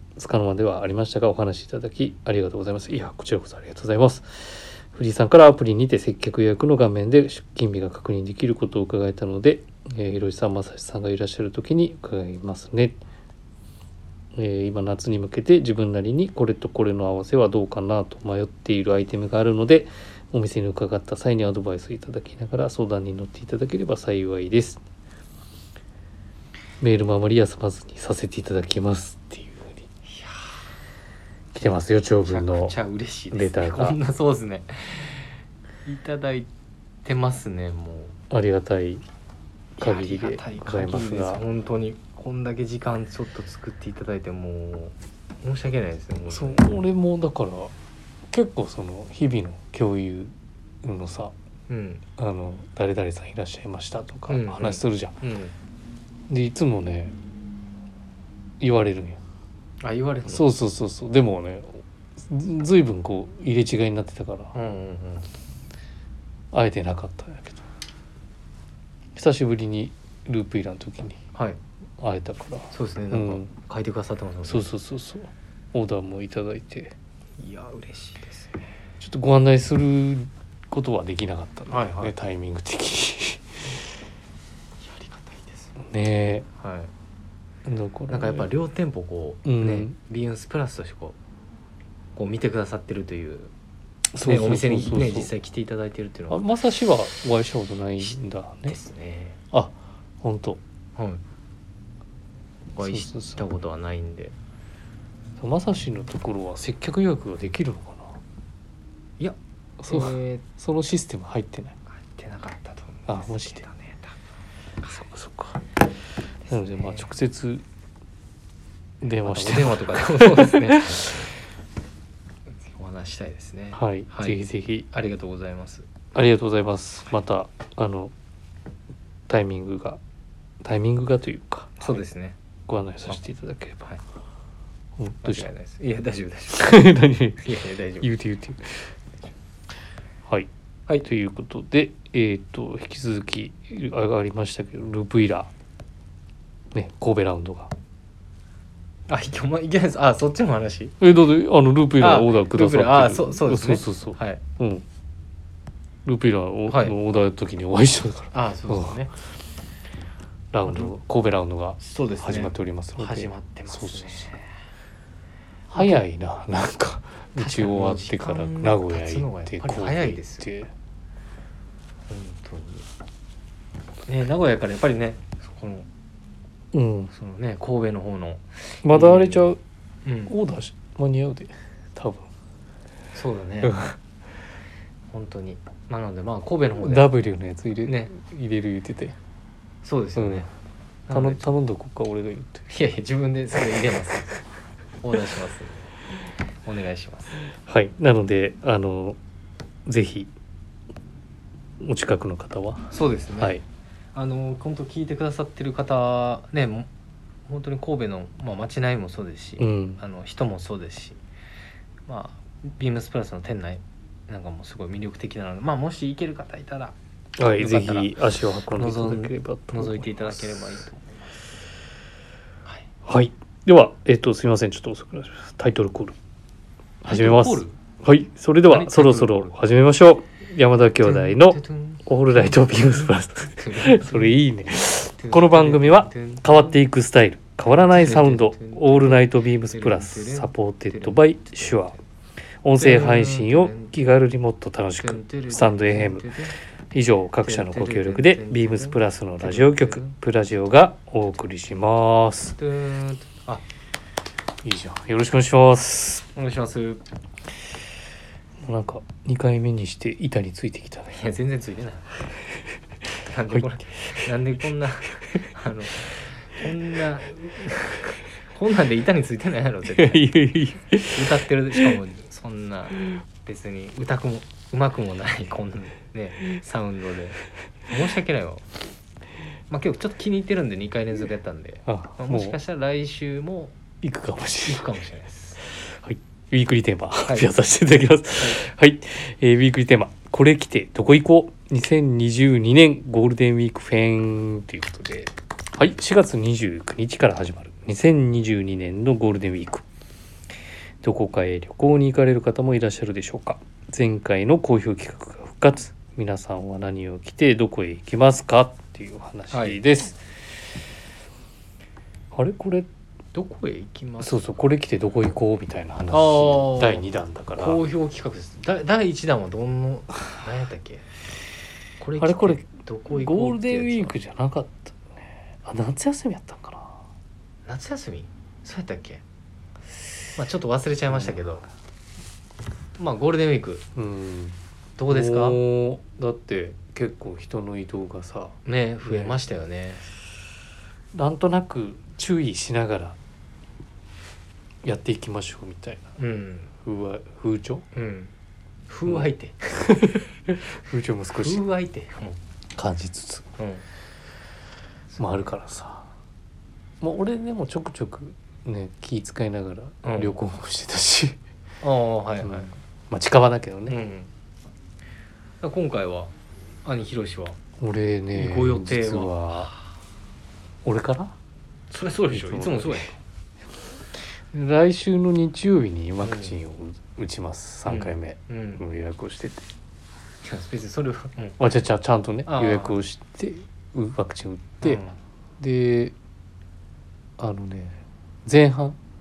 つかの間ではありましたが、お話しいただきありがとうございます。いや、こちらこそありがとうございます。フリーさんからアプリにて接客予約の画面で出勤日が確認できることを伺えたので、えー、ひろしさん、まさしさんがいらっしゃる時に伺いますね。えー今夏に向けて自分なりにこれとこれの合わせはどうかなと迷っているアイテムがあるのでお店に伺った際にアドバイスいただきながら相談に乗っていただければ幸いですメールもあまり休まずにさせていただきますっていうふうに来てますよ長めちゃ文くのちゃ嬉しいレですタねーがこんなそうですねいただいてますねもうありがたい限りあでがたございます限りですが本当にこんだけ時間ちょっと作っていただいてもう申し訳ないですねもそう俺もだから結構その日々の共有のさうんあの誰々さんいらっしゃいましたとかうんうん話するじゃん、うんでいつもね言われるんやあ言われるのそうそうそうそうでもねずずいぶんこう入れ違いになってたからうんうんうん会えてなかったんやけど久しぶりにループイラーの時にはい会えたからそうですねなんかうん書いてくださってますもんねそうそうそうそうオーダーもいただいていや嬉しいですねちょっとご案内することはできなかったんだよね、はいはいタイミング的ありがたいですにねはいえだからねなんかやっぱ両店舗こう、うんねビヨンスプラスとしてこうこう見てくださってるという,、ね、そうそうそうそうお店にね実際来ていただいてるっていうあのはまさしはお会いしたことないんだねですね。あ本当はい。お会いそうそうしそたうことはないんで。まさしのところは接客予約ができるのかないいやそう、えーそのシステム入ってない入ってなかったとあ思うんマでジすでけどね。そっかそっかなのでまあ直接電電話話して電話とか でもそうですね。 お話したいですね。はい、ぜひぜひありがとうございます。ありがとうございますまたあのタイミングがタイミングがというかそうですね。ご案内させていただければはい。うんどう間違しいたないです。いや大丈夫大丈 何夫。いやいや大丈夫。言うて言うてはいはいということでえっ、と引き続きあがありましたけどループイラーね神戸ラウンドがあ、いけまいけないです。あ、そっちの話。えどうぞあのループイラーあオーダーくださってループイラーあそうそうですねそうそうそうはい。うん。ルーピラーを、はいのオーダーの時にお会いしたから。あ、そうですね。ラウンド神戸ラウンドがそうですね始まっておりますので始まってますそねうそうそう早いななんか打ち終わってから確かに名古屋行って時間が経つのがやっぱり神戸早い行でっすよて本当にね名古屋からやっぱりねそこのうんそのね神戸の方の、まだあれちゃううん、オーダーし間に合うで多そうだね分本当にまあなのでまあ神戸の方で W のやつ入れ,、ね入れる言っててそうですよね、な頼のんで頼んどこっか俺が言っていやいや自分でそれ入れますオーダーしますお願いしますはいなのであのぜひお近くの方は、そうですね、はいあの本当聞いてくださってる方ねも本当に神戸の、まあ、街並みもそうですし、うんあの人もそうですしまあビームスプラスの店内なんかもすごい魅力的なのでまあもし行ける方いたらはい、よかぜったらひ足を運んでいただければと思覗いていただますければいいと思いますはいはいではえっ、とすみませんちょっと遅くなりましたタイトルコール始めますタイトルコールはいそれでは何そろそろ始めましょう山田兄弟のトゥン「オールライトビームスプ ラス」トゥンそれいいねこの番組は変わっていくスタイル変わらないサウン ド「オールナイトビームスプラス」サポーテッドバイシュア音声配信を気軽にもっと楽しくスタンド AM 以上各社のご協力でビームスプラスのラジオ局プラジオがお送りしますトゥンあいいじゃんよろしくお願いしますお願いしますいなんか2回目にして板についてきたねや全然ついてないなんでこれなんでこんなあのこんなこんなんで板についてないやろ絶対いやいやいや歌ってるしかもそんな別に歌くもうまくもないこんなねサウンドで申し訳ないわまあ今日ちょっと気に入ってるんで2回連続やったんで、あまあももうしかしたら来週も行くかもしれない行くかもしれないですはい、ウィークリーテーマ発 い表させていただきます。はい、えーウィークリーテーマ「これ来てどこ行こう ?2022 年ゴールデンウィークフェン」ということで、はい、4月29日から始まる2022年のゴールデンウィーク。どこかへ旅行に行かれる方もいらっしゃるでしょうか。前回の好評企画が復活。皆さんは何を着てどこへ行きますかっていうお話です。あれこれどこへ行きますそうそうこれ来てどこ行こうみたいな話あー第2弾だから好評企画ですだ第1弾はどんの何やったっけこれあれこれ来てどこ行こうゴールデンウィーってクやつじゃなかったねあ夏休みやったんかなは夏休みそうやったっけまあちょっと忘れちゃいましたけど、まあゴールデンウィークうんどうですかもうだって結構人の移動がさね増えましたよねなんとなく注意しながらやっていきましょうみたいなうん風合風潮うん風合いて風潮も少し風合いて感じつつうんもあるからさもう俺でもちょくちょくね気遣いながらうん旅行もしてたし、 ああはいはいうんまあ近場だけどうね、んだから今回は兄ひろしは俺ねご予定は実は俺からそれそうでしょいつもそうや来週の日曜日にワクチンを打ちます、う3ん回目、うんい予約をしててや別にそれはうんあじゃあじゃあちゃんとねあー予約をしてうワクチン打って、うんであのね前半